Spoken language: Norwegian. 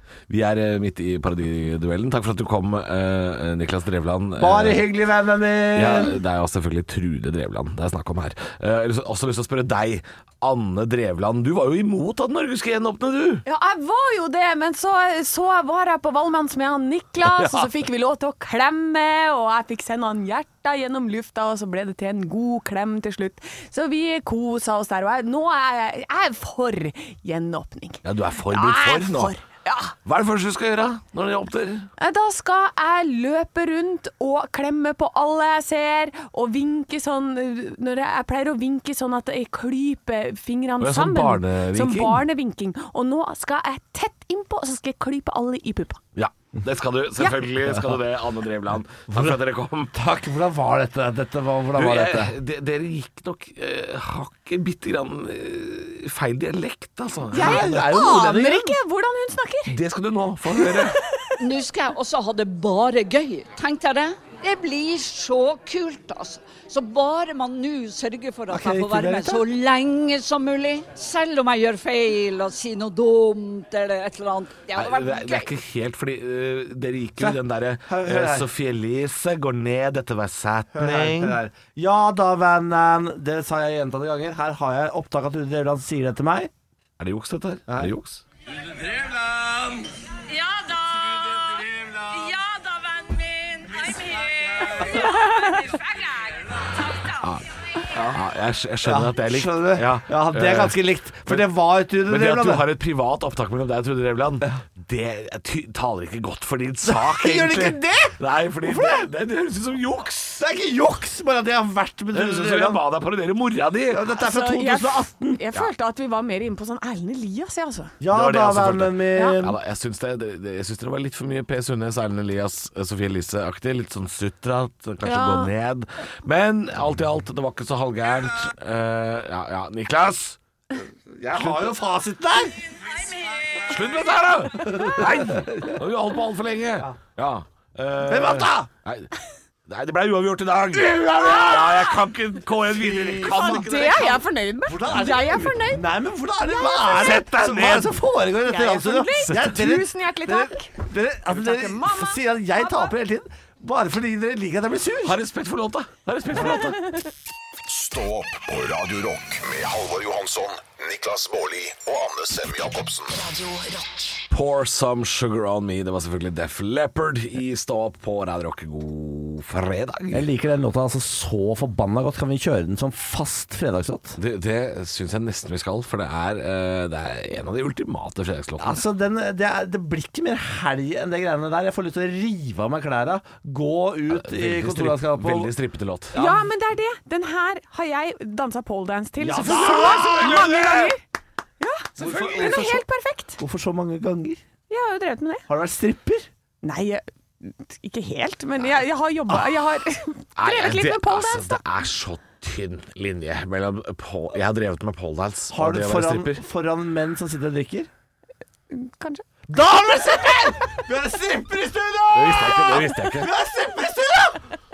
Vi er eh, midt i parodiduellen. Takk for at du kom, eh, Niklas Drevland. Eh, Bare hyggelig, vennen min! Ja, det er jo selvfølgelig Trude Drevland det er snakk om her. Eh, Jeg har lyst- også lyst til å spørre deg, Anne Drevland. Du var jo imot at Norge skulle gjenåpne, du! Ja, jeg var jo det, men så, så var jeg på Valmanns med han Niklas, og så fikk vi lov til å klemme, og jeg fikk sende han hjerta gjennom lufta, og så ble det til en god klem til slutt. Så vi kosa oss der, og jeg, nå er jeg, jeg er for gjenåpning. Ja, du er for Ja, jeg blitt er for nå. for, Ja. Hva er det første du skal gjøre når det åpner? Eh, Da skal jeg løpe rundt og klemme på alle jeg ser, og vinke sånn når jeg, jeg pleier å vinke sånn at jeg klyper Å, fingrene ja, sammen. sånn barnevinking. Som barnevinking. Og nå skal jeg tett innpå, og så skal jeg klype alle i puppa. Ja, det skal du. Selvfølgelig skal du det, Anne Drevland. Takk for at dere kom. Takk, hvordan var dette? dette var, hvordan Du, var jeg- dette? de- dere gikk nok eh, hakket bitte grann eh, feil dialekt, altså. Jeg det er jo nordlendingen. aner ikke hvordan hun snakker! Det skal du nå få høre. Nå skal jeg også ha det bare gøy, tenkte jeg det. Det blir så kult, altså. Så bare man nå sørger for at Ok, jeg ikke får være det med litt, da? så lenge som mulig. Selv om jeg gjør feil og sier noe dumt eller et eller annet. Det hadde Nei, det, er- det er vært gøy. ikke helt fordi eh, dere gikk jo i den derre Hør, hør eh, her. Sophie Elise går ned, dette var Hør her, setning. hør her. Ja da, vennen. Det sa jeg gjentatte ganger. Her har jeg opptak av at Trude Drevland sier det til meg. Er det juks, dette her? Er det juks? Ja da! Ja da, vennen min! I'm here! Ja, jeg, skj- jeg skjønner at det er likt. Skjønner du? Ja. Eh. Ja. det er ganske likt. For det var Trude Men det at Drevland. du har et privat opptak mellom deg og Trude Drevland, det ty taler ikke godt for din sak, Gjør egentlig. det ikke det? Nei, fordi det, det, det høres ut som juks. Det er ikke juks, bare at jeg har vært Det med Trude høres ut som jeg Drevland. ba deg parodiere mora di. Ja, Dette er fra Så Altså, jeg, 2018. jeg følte at vi var mer inne på sånn Erlend Elias, jeg, altså. Ja Det var det da, jeg også følte. vennen min. Ja da, jeg syns det, det, det, jeg syns det var litt for mye Per Sundnes, Erlend Elias, eh, Sofie Elise-aktig. Litt sånn sutrete, kanskje Ja. gå ned. Men alt i alt, det var ikke så halvgærent. Eh, ja, ja, Niklas! Jeg har jo fasiten der. Slutt med dette her, da! Nei! Nå har vi holdt på altfor lenge. Ja. Eh, Hvem vant, da? Nei, nei, det ble uavgjort i dag. Ja, jeg kan ikke K1 vinner. Jeg Kan ikke Det er jeg fornøyd med. Hvordan er det- Jeg er fornøyd. Nei, men hvordan er det? Hva er det? Sett deg Så, hva er det ned. som foregår i dette Jeg er landsstudioet? fornøyd. Tusen hjertelig takk. Dere, dere, altså, Takk til dere mamma, f- sier at jeg taper hele tiden, bare fordi dere liker at jeg blir sur. Ha respekt for låta. Ha respekt for låta. Stå opp på Radio Rock med Halvor Johansson, Niklas Baarli og Anne Sem Jacobsen. Pour Some Sugar On Me. Det var selvfølgelig Def Leppard i Stå opp på Radio Rock. God fredag. Jeg liker den låta altså så forbanna godt. Kan vi kjøre den som fast fredagslåt? Det, det syns jeg nesten vi skal, for det er, eh, det er en av de ultimate fredagslåtene. Altså, den, det, er, det blir ikke mer helg enn det greiene der. Jeg får lyst til å rive av meg klæra, gå ut Veldig, i stripp, kontorlandskapet veldig og strippete låt. Ja, men det er det. Den her har jeg dansa poledance til. Ja, så da! mange ganger. Ja, Selvfølgelig. Den er helt perfekt. Hvorfor så mange ganger? Jeg har jo drevet med det. Har du vært stripper? Nei, jeg- ikke helt, men jeg, jeg har jobba Jeg har drevet litt det, med poledance, altså, da. det er så tynn linje mellom pole Jeg har drevet med poledance Har og du det å være foran, stripper. foran menn som sitter og drikker? Kanskje. Da har vi stripper! Vi har stripper i studio! Det visste jeg ikke. Det visste jeg ikke. Vi har stripper i studio!